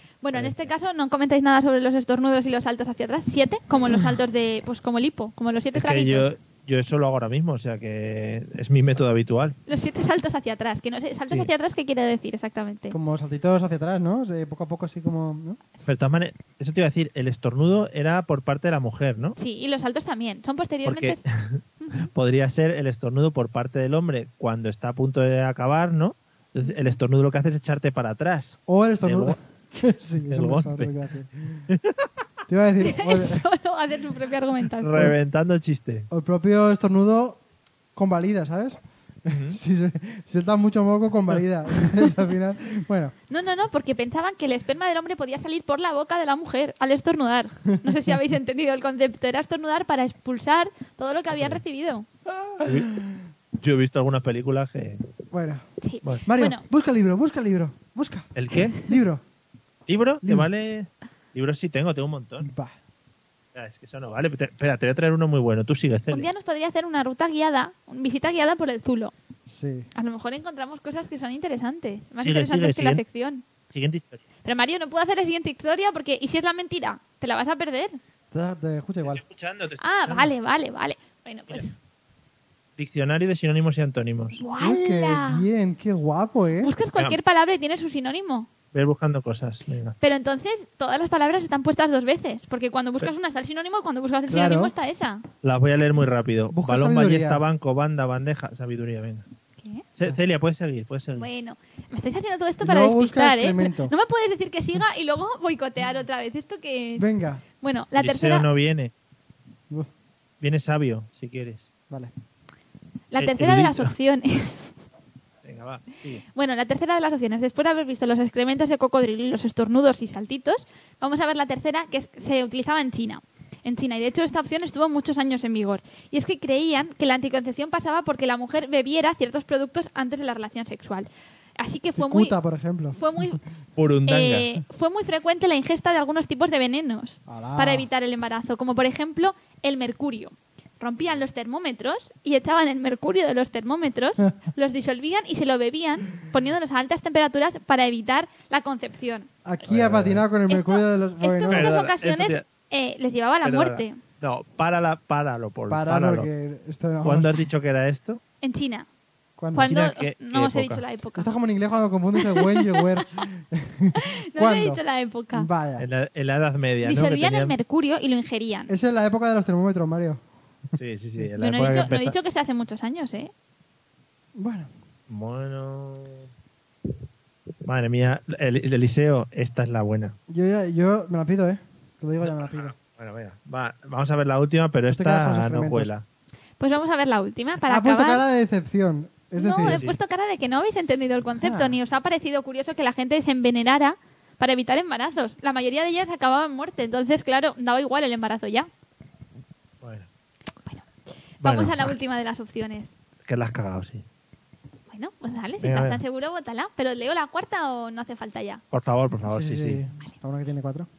Bueno, en este Referencia. caso no comentáis nada sobre los estornudos y los saltos hacia atrás. Siete, como los saltos de, pues como el hipo, como los siete Es que traguitos. yo, yo eso lo hago ahora mismo, o sea que es mi método habitual. Los siete saltos hacia atrás, que no sé, saltos Sí. hacia atrás, ¿qué quiere decir exactamente? Como saltitos hacia atrás, ¿no? O sea, poco a poco así como... ¿no? Pero de todas maneras, eso te iba a decir, el estornudo era por parte de la mujer, ¿no? Sí, y los saltos también, son posteriormente... Porque podría ser el estornudo por parte del hombre cuando está a punto de acabar, ¿no? Entonces, el estornudo lo que hace es echarte para atrás. O el estornudo. go- sí, eso me gustaba, golpe. lo que iba a decir. Te iba a decir, o el, Solo hace su propia argumentación. Reventando el chiste. o el propio estornudo convalida, ¿sabes? si, se, si sueltas mucho moco, convalida. Entonces, al final, bueno, No, no, no, porque pensaban que el esperma del hombre podía salir por la boca de la mujer al estornudar. No sé si habéis entendido el concepto. Era estornudar para expulsar todo lo que había recibido. Yo he visto algunas películas que... bueno. Sí. Bueno. Mario, Bueno. busca el libro, busca el libro, busca. ¿El qué? Libro. ¿Libro? Mm. ¿Te vale? Libros sí tengo, tengo un montón. Va. Ah, Es que eso no vale. Te- espera, te voy a traer uno muy bueno. Tú sigue, Un día Celia. nos podría hacer una ruta guiada, una visita guiada por el Zulo. Sí. A lo mejor encontramos cosas que son interesantes, más Sigue, interesantes sigue, que la sigue. sección. Siguiente historia. Pero Mario, no puedo hacer la siguiente historia porque ¿y si es la mentira? ¿Te la vas a perder? Te, te escucha Te igual. estoy escuchando, te estoy Ah, escuchando. vale, vale, vale. Bueno, pues... Diccionario de sinónimos y antónimos. Uy, qué ¡Wala! bien, qué guapo, ¿eh? Buscas cualquier palabra y tiene su sinónimo. Voy a ir buscando cosas. Venga. Pero entonces todas las palabras están puestas dos veces, porque cuando buscas una está el sinónimo y cuando buscas el Claro. sinónimo está esa. Las voy a leer muy rápido. Busca Balón, sabiduría. ballesta, banco, banda, bandeja. Sabiduría, venga. ¿Qué? Ce- Celia, puedes seguir, puedes seguir. Ah. Bueno, me estáis haciendo todo esto para No buscas despistar, ¿eh? Clemento. No me puedes decir que siga y luego boicotear otra vez. ¿Esto que es? Venga. Bueno, la Eliseo tercera, no viene. Uf, Viene sabio, si quieres. vale. la el- tercera el de las dicho. opciones. Venga, va. sigue. Bueno, la tercera de las opciones. Después de haber visto los excrementos de cocodrilo y los estornudos y saltitos, vamos a ver la tercera que es- se utilizaba en China. En China, y de hecho esta opción estuvo muchos años en vigor. Y es que creían que la anticoncepción pasaba porque la mujer bebiera ciertos productos antes de la relación sexual. Así que fue muy, Cicuta, por ejemplo. fue muy, Burundanga. eh, fue muy frecuente la ingesta de algunos tipos de venenos Alá. para evitar el embarazo, como por ejemplo el mercurio. Rompían los termómetros y echaban el mercurio de los termómetros, los disolvían y se lo bebían poniéndolos a altas temperaturas para evitar la concepción. Aquí ha patinado con el Esto- mercurio de los. esto en Perdona, muchas esto ocasiones te- eh, les llevaba a la Perdona. muerte No, párala, páralo, Paul, para páralo. porque esto no. ¿Cuándo has dicho que era esto? en China. ¿Cuándo? Cuando China, Ah, ¿qué- no qué os he época? dicho la época. Estás como en inglés cuando confundes el when y el where. No os he ¿Cuándo? dicho la época. Vaya. En la, en la Edad Media, ¿no? Que Disolvían el tenían- mercurio y lo ingerían. Esa es la época de los termómetros, Mario. Sí, sí, sí. en la Pero no época que he, dicho, no he empezó- dicho que se hace muchos años, ¿eh? Bueno. Bueno. Madre mía, el, el Eliseo, esta es la buena. Yo, ya- yo me la pido, ¿eh? Te lo digo, ya me la pido. Bueno, venga, va, vamos a ver la última, pero Tú te quedas con los esta no fermentos. cuela. Pues vamos a ver la última para ha acabar. puesto cara de decepción. Es no, eh. decir, he puesto cara de que no habéis entendido el concepto, Ah. ni os ha parecido curioso que la gente se envenenara para evitar embarazos. La mayoría de ellas acababan en muerte, entonces, claro, daba igual el embarazo ya. Bueno. Vamos Bueno, a la última de las opciones. Que la has cagado, sí. Bueno, pues dale, si Venga, estás venga. tan seguro, bótala. Pero leo la cuarta o no hace falta ya. Por favor, por favor, sí, sí. La una que tiene cuatro.